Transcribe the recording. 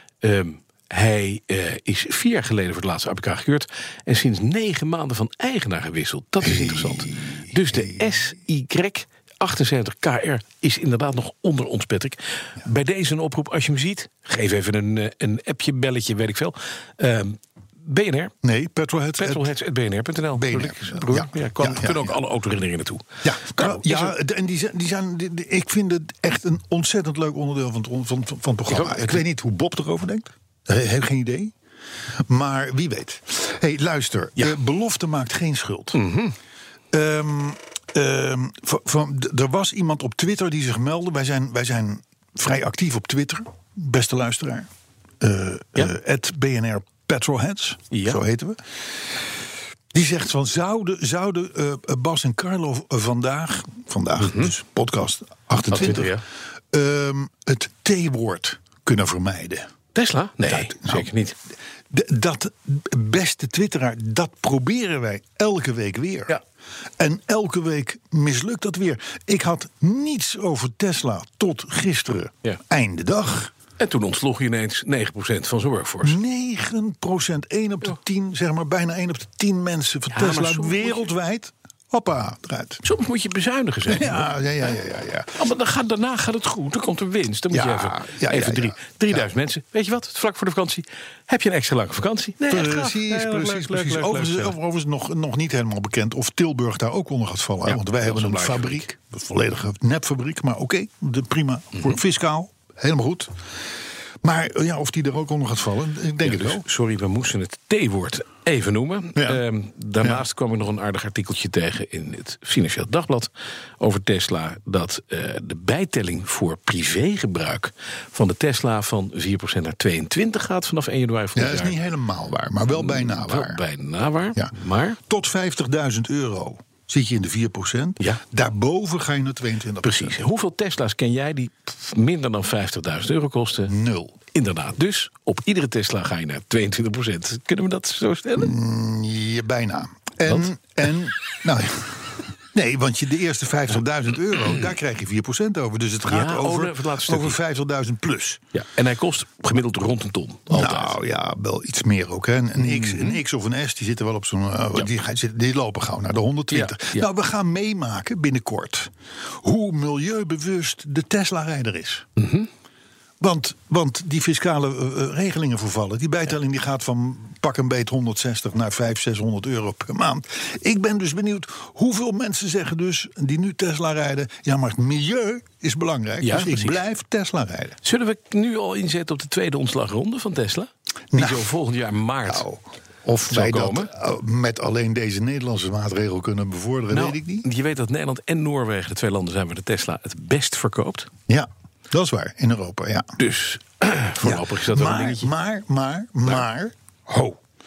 Ehm, hij eh, is vier jaar geleden voor het laatst APK gekeurd. En sinds negen maanden van eigenaar gewisseld. Dat is interessant. Dus de SY 78 KR is inderdaad nog onder ons, Patrick. Bij deze een oproep, als je hem ziet, geef even een, eh, een appje, belletje, weet ik veel. Ehm, BNR, Nee, eh, petrolhead. petrolheads.bnr.nl. BNR, Ja, ja. ja, kan, Ja, ja, kunnen ook ja. alle autoherinneringen naartoe. Ja, nou, Carlo, is ja er- de- en die zijn, die zijn, die- die- ik vind het echt een ontzettend leuk onderdeel van het, on- van, van het programma. ook. Ik, weet niet hoe Bob erover denkt. He- Heb geen idee. Maar wie weet. hey, luister. Ja. Eh, belofte maakt geen schuld. Ehm, ehm, van- van- d- er was iemand op Twitter die zich meldde. Wij zijn, wij zijn vrij actief op Twitter, beste luisteraar. Eh Ja. eh, at BNR Petrolheads, Ja. zo heten we. Die zegt van, zouden, zouden eh, Bas en Carlo v- vandaag, vandaag dus podcast 28, Mhm. ja. ehm, het T-woord kunnen vermijden? Tesla? Nee, Dat- nou, zeker niet. D- dat beste twitteraar, dat proberen wij elke week weer. Ja. En elke week mislukt dat weer. Ik had niets over Tesla tot gisteren, Ja. einde dag. En toen ontsloeg je ineens 9% van zijn Mm. workforce. 9 procent, 1 op de 10, zeg maar bijna 1 op de 10 mensen van Ja, maar soms Tesla moet je- wereldwijd. Hoppa, eruit. Soms moet je bezuinigen zijn. Ja, ja, ja, ja, ja. ja. Oh, maar dan gaat, daarna gaat het goed. Dan komt er winst. Dan moet Ja, je even, ja, even ja, drie, ja. 3000 mensen. Weet je wat? Het is Vlak voor de vakantie. Heb je een extra lange vakantie? Nee, echt gaaf. Precies, Nee, leuk, precies, precies. leuk, leuk, leuk, overigens leuk. overigens nog, nog niet helemaal bekend of Tilburg daar ook onder gaat vallen. hè, Ja, want wij dat hebben is een een fabriek, blaadje een volledige nepfabriek. Maar oké, de prima. Mhm. Voor fiscaal, helemaal goed. Maar eh, ja, of die er ook onder gaat vallen, ik denk het Dus, wel. sorry, we moesten het T-woord even noemen. Ja. Ehm, daarnaast kwam ik nog een aardig artikeltje tegen in het Financieel Dagblad over Tesla. Dat eh, de bijtelling voor privégebruik van de Tesla van 4% naar 22% gaat vanaf 1 januari Ja, volgend dat is jaar. niet helemaal waar, maar wel bijna Mm, Wel waar. bijna waar. Ja. Maar Tot 50.000 euro zit je in de 4%. Ja. Daarboven ga je naar 22%. precies. Hoeveel Tesla's ken jij die pff, minder dan 50.000 euro kosten? Nul. Inderdaad. Dus op iedere Tesla ga je naar 22%. Kunnen we dat zo stellen? Hmm. Je bijna. En, en nou, ja. nee, want je, de eerste 50.000 euro, daar krijg je 4% over. Dus het gaat Ja, oh, over, nee, het laatste over 50.000 plus. Ja. En hij kost gemiddeld rond een ton. Altijd. Mhm. Nou ja, wel iets meer ook. Hè. Een, een X, een X of een S, die zitten wel op zo'n. eh, die, gaan- zitten- die lopen gauw naar de 120. Ja, ja. Nou, we gaan meemaken binnenkort hoe milieubewust de Tesla-rijder is. Mhm. Want, want die fiscale eh, eh, regelingen vervallen. Die bijtelling die gaat van pak een beet 160 naar 500, 600 euro per maand. Ik ben dus benieuwd hoeveel mensen zeggen dus, die nu Tesla rijden... ja, maar het milieu is belangrijk, Ja, dus precies. ik blijf Tesla rijden. Zullen we nu al inzetten op de tweede ontslagronde van Tesla? Die Nou. zo volgend jaar maart. Nou, of zou wij komen. dat eh, met alleen deze Nederlandse maatregel kunnen bevorderen, Nou, weet ik niet. Je weet dat Nederland en Noorwegen, de twee landen zijn waar de Tesla het best verkoopt. Ja, dat is waar, in Europa, ja. Dus voorlopig Ja, is dat wel maar, een dingetje. Maar, maar, maar, ho.